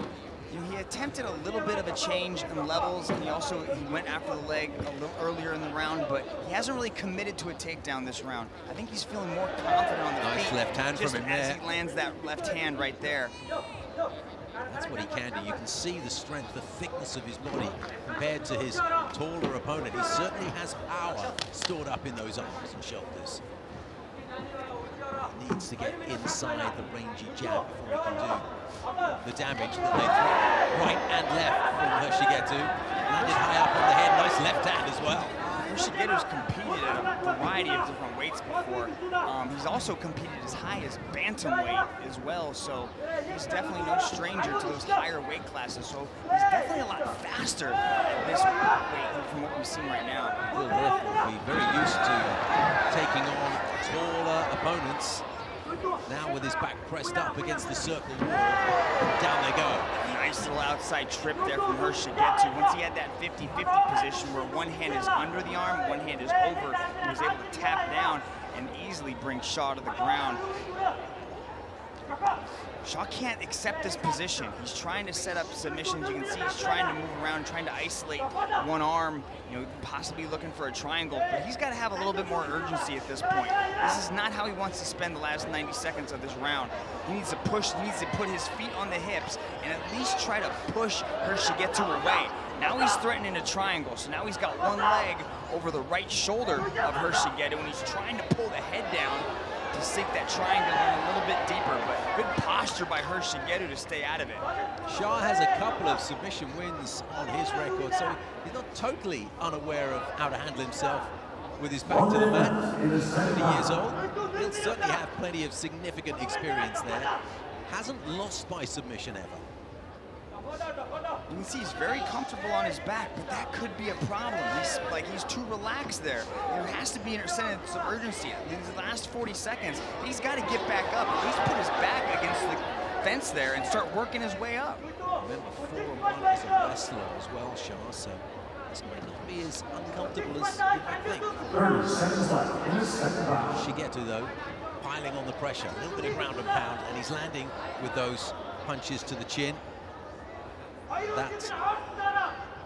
You know, he attempted a little bit of a change in levels, and he also he went after the leg a little earlier in the round, but he hasn't really committed to a takedown this round. I think he's feeling more confident on the nice feet. left hand just from him as there. he lands that left hand right there. That's what he can do. You can see the strength, the thickness of his body compared to his taller opponent. He certainly has power stored up in those arms and shoulders. He Needs to get inside the rangy jab before he can do the damage that they throw. Right and left from Hexigetu. Landed high up on the head. Nice left hand as well. Hexigetu's competed at a variety of different weights before. Um, he's also competed as high as bantamweight as well, so he's definitely no stranger to those higher weight classes. So he's definitely a lot faster at this weight from what we've seen right now. Will therefore be very used to taking on taller opponents. Now with his back pressed up against the circle wall, down they go. Nice little outside trip there from Hexigetu. Once he had that 50-50 position where one hand is under the arm, one hand is over, he was able to tap down and easily bring Shah to the ground. Shah can't accept this position. He's trying to set up submissions. You can see he's trying to move around, trying to isolate one arm, you know, possibly looking for a triangle. But he's got to have a little bit more urgency at this point. This is not how he wants to spend the last 90 seconds of this round. He needs to push, he needs to put his feet on the hips and at least try to push Hexigetu away. Now he's threatening a triangle, so now he's got one leg over the right shoulder of Hexigetu and when he's trying to pull the head down to sink that triangle in a little bit deeper, but good posture by Hexigetu to stay out of it. Shah has a couple of submission wins on his record, so he's not totally unaware of how to handle himself with his back to the mat. 30 years old. He'll certainly have plenty of significant experience there. Hasn't lost by submission ever. You can see he's very comfortable on his back, but that could be a problem. He's like he's too relaxed there. There has to be a sense of urgency. In the last 40 seconds, he's got to get back up. He's put his back against the fence there and start working his way up. Remember, 4 and 1 as a wrestler as well, Shah, so this may not be as uncomfortable as you might think. Shigetu, though, piling on the pressure. A little bit of ground and pound, and he's landing with those punches to the chin. That